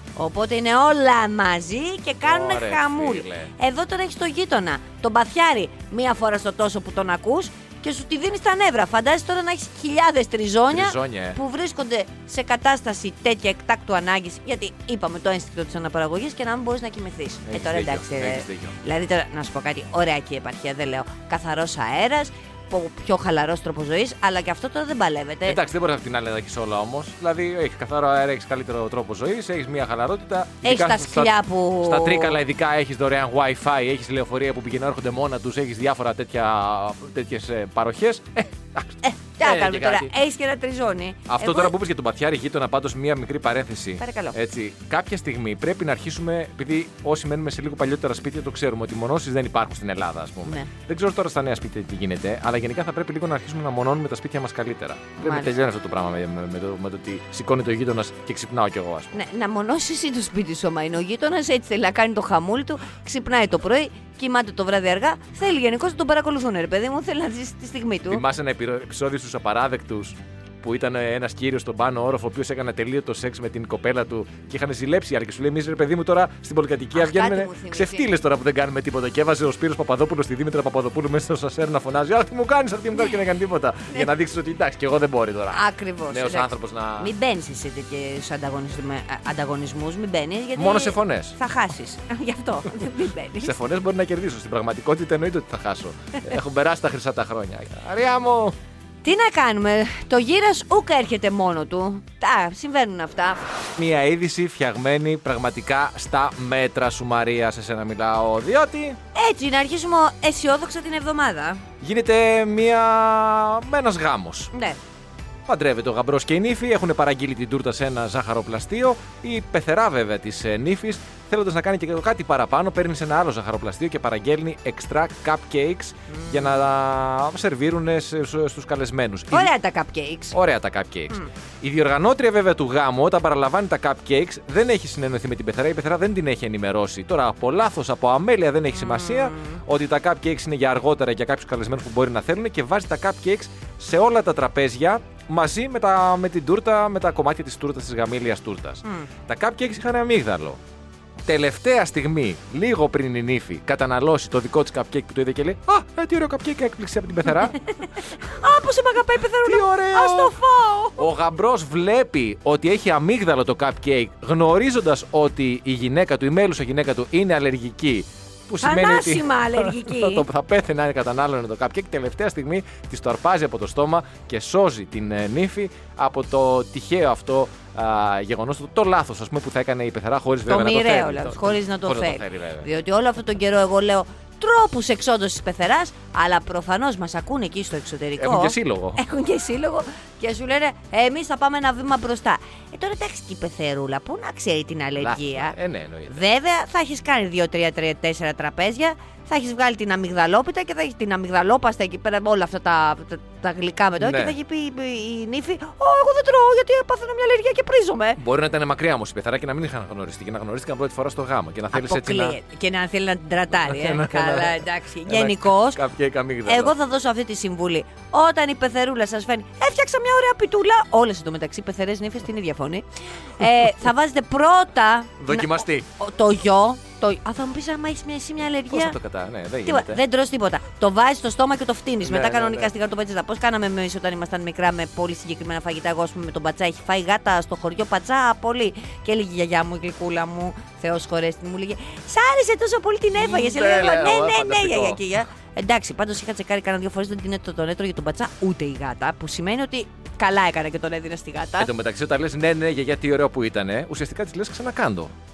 Οπότε είναι όλα μαζί και κάνουν Ωρε, χαμούλη. φίλε. Εδώ τώρα έχει το γείτονα, τον παθιάρι, μία φορά στο τόσο που τον ακού και σου τη δίνει τα νεύρα. Φαντάζεσαι τώρα να έχει χιλιάδε τριζόνια, Τριζόνια, ε. που βρίσκονται σε κατάσταση τέτοια εκτάκτου ανάγκη. Γιατί είπαμε το ένστικτο τη αναπαραγωγή και να μην μπορεί να κοιμηθεί. Ε, Έχεις τώρα δίκιο, εντάξει. ρε. έχεις δίκιο. Δηλαδή τώρα να σου πω κάτι, ωραιακή επαρχία, ε, δεν λέω. Καθαρό αέρα, πιο χαλαρό τρόπο ζωή, αλλά και αυτό τώρα δεν παλεύεται. Εντάξει, δεν μπορεί από την άλλη να τα έχει όλα όμω. Δηλαδή, έχει καθαρό αέρα, έχει καλύτερο τρόπο ζωή, έχει μια χαλαρότητα. Έχεις Ειδικά τα σκυλιά που- Στα τρίκαλα, ειδικά έχει δωρεάν WiFi, έχει λεωφορεία που πηγαίνουν έρχονται μόνα του, έχει διάφορα τέτοιε παροχέ. Ε, τι να Ε, κάνουμε και τώρα, κάτι. έχει και ένα τριζόνι. Αυτό Εγώ- τώρα που είπε για τον Πατιάρη γείτονα, πάντω μία μικρή παρένθεση. Παρακαλώ. Έτσι, κάποια στιγμή πρέπει να αρχίσουμε, επειδή όσοι μένουμε σε λίγο παλιότερα σπίτια το ξέρουμε ότι μονώσει δεν υπάρχουν στην Ελλάδα, α πούμε. Ναι. Δεν ξέρω τώρα στα νέα σπίτια τι γίνεται, αλλά γενικά θα πρέπει λίγο να αρχίσουμε να μονώνουμε τα σπίτια μα καλύτερα. Πρέπει να Μάλιστα. τελειώνει αυτό το πράγμα με, με, με το, με το ότι σηκώνει το γείτονα και ξυπνάω κι εγώ, α πούμε. Ναι, να μονώσει εσύ το σπίτι σου, άμα είναι ο γείτονα, έτσι θέλει να κάνει το χαμούλι του, ξυπνάει το πρωί, κοιμάται το βράδυ αργά. Θέλει γενικώ να τον παρακολουθούν, ρε παιδί μου, θέλει να ζήσει τη στιγμή του. Θυμάσαι ένα επιρο- επεισόδιο στου απαράδεκτου που ήταν ένα κύριο στον πάνω όροφο, ο οποίο έκανε τελείωτο σεξ με την κοπέλα του και είχαν ζηλέψει οι άλλοι. Και Σου λέει: Εμεί ρε παιδί μου τώρα στην πολυκατοικία Αχ, κάτι βγαίνουμε μου θυμίζει. ξεφτύλε τώρα που δεν κάνουμε τίποτα. Και έβαζε ο Σπύρος Παπαδόπουλο στη Δήμητρα Παπαδοπούλου μέσα στο σασέρ να φωνάζει: Α, τι μου κάνει αυτή μου κάνει και να κάνει τίποτα. Για να δείξει ότι εντάξει, και εγώ δεν μπορεί τώρα. Ακριβώ. Νέο άνθρωπο να. Μην μπαίνει σε τέτοιου ανταγωνισμού, μην μπαίνει. Γιατί Μόνο σε φωνέ. Θα χάσει. Γι' αυτό. μην μπαίνει. Σε φωνέ μπορεί να κερδίσω. Στην πραγματικότητα εννοείται ότι θα χάσω. Έχουν περάσει τα χρυσά τα χρόνια. Αριά μου! Τι να κάνουμε, το γύρα ούκα έρχεται μόνο του. Τα συμβαίνουν αυτά. Μια είδηση φτιαγμένη πραγματικά στα μέτρα σου, Μαρία. Σε σένα μιλάω. Διότι Έτσι, να αρχίσουμε αισιόδοξα την εβδομάδα. γίνεται μια... ένα γάμο. Ναι. Παντρεύεται ο γαμπρό και η νύφη, έχουν παραγγείλει την τούρτα σε ένα ζαχαροπλαστείο. Η πεθερά βέβαια τη νύφη, θέλοντα να κάνει και κάτι παραπάνω, παίρνει σε ένα άλλο ζαχαροπλαστείο και παραγγέλνει extra cupcakes για να σερβίρουν στου καλεσμένου. Ωραία τα cupcakes. Ωραία τα cupcakes. Η διοργανώτρια βέβαια του γάμου, όταν παραλαμβάνει τα cupcakes, δεν έχει συνενωθεί με την πεθερά. Η πεθερά δεν την έχει ενημερώσει. Τώρα, από λάθο, από αμέλεια δεν έχει σημασία ότι τα cupcakes είναι για αργότερα για κάποιου καλεσμένου που μπορεί να θέλουν και βάζει τα cupcakes σε όλα τα τραπέζια μαζί με, τα, με την τούρτα, με τα κομμάτια τη τούρτα, τη γαμήλια τούρτα. Τα cupcakes είχαν αμύγδαλο. τελευταία στιγμή, λίγο πριν η νύφη, καταναλώσει το δικό τη cupcake που το είδε και λέει Α, ε, τι ωραίο cupcake έκπληξη από την πεθερά. Α, πόσο με αγαπάει, Τι πεθαίνω. ωραίο! Α το φάω. Ο γαμπρό βλέπει ότι έχει αμύγδαλο το cupcake, γνωρίζοντα ότι η γυναίκα του, η μέλουσα γυναίκα του, είναι αλλεργική. Που Θανάσιμα αλλεργική. θα, το, θα πέθαινε αν κατανάλωνε το cupcake. Τελευταία στιγμή τη το αρπάζει από το στόμα και σώζει την ε, νύφη από το τυχαίο αυτό α, γεγονός, το, το λάθος ας πούμε που θα έκανε η πεθερά χωρίς Το βέβαια να το θέλει. μοιραίο λάθο, χωρί να το χωρίς θέλει. βέβαια. Διότι όλο αυτόν τον καιρό εγώ λέω τρόπου εξόντωση τη πεθερά, αλλά προφανώ μα ακούνε εκεί στο εξωτερικό. Έχουν και σύλλογο. Έχουν και σύλλογο και σου λένε Εμεί θα πάμε ένα βήμα μπροστά. Ε, τώρα εντάξει και η πεθερούλα, πού να ξέρει την αλλεργία. Ε, ναι, εννοείται. Βέβαια, θα έχει κάνει 2-3-4 τραπέζια, θα έχει βγάλει την αμυγδαλόπιτα και θα έχει την αμυγδαλόπαστα εκεί πέρα, όλα αυτά τα, τα, τα γλυκά με το. Ναι. Και θα έχει πει η, η νύφη: Ω, εγώ δεν τρώω γιατί παθαίνω μια αλλεργία και πρίζομαι. Μπορεί να ήταν μακριά όμω η πεθερά και να μην είχαν γνωριστεί και να γνωρίστηκαν πρώτη φορά στο γάμο και να θέλει έτσι να. Αποκλείεται. Και να θέλει να την τρατάρει. Ένα- ε. ένα- Καλά, εντάξει. ένα Γενικώ, cupcake αμύγδαλο. εγώ θα δώσω αυτή τη συμβουλή. Όταν η πεθερούλα σα φαίνει, έφτιαξα μια ωραία πιτούλα. Όλε εντωμεταξύ πεθερέ νύφε την ίδια φωνή. Ε, θα βάζετε πρώτα. Δοκιμαστεί. να- ο- Το γιο. Το... Α, θα μου πει άμα έχει μια, εσύ μια Πώ θα αλλεργία. το κατά, ναι, δεν Τίποτα. γίνεται. Δεν τρως τίποτα. Το βάζει στο στόμα και το φτύνει. Ναι, Μετά ναι, κανονικά ναι. στην καρτοπατσέτα. Πώ κάναμε εμεί όταν ήμασταν μικρά με πολύ συγκεκριμένα φαγητά. Εγώ, α πούμε, με τον πατσά έχει φάει γάτα στο χωριό πατσά πολύ. Και έλεγε η γιαγιά μου, η γλυκούλα μου, Θεό χωρέστη μου, λέγε Σ' άρεσε τόσο πολύ την έφαγε. Ναι, Ναι, ναι, λέω, ε, ναι, ναι, φανταστικό. γιαγιά και γιαγιά. Εντάξει, πάντω είχα τσεκάρει κανένα δύο φορέ δεν την έτω- τον έτρωγε τον πατσά ούτε η γάτα. Που σημαίνει ότι καλά έκανε και τον έδινε στη γάτα. Εν τω μεταξύ, όταν λε ναι, ναι, γιατί τι ωραίο που ήταν, ουσιαστικά τη λε ξανακάντο.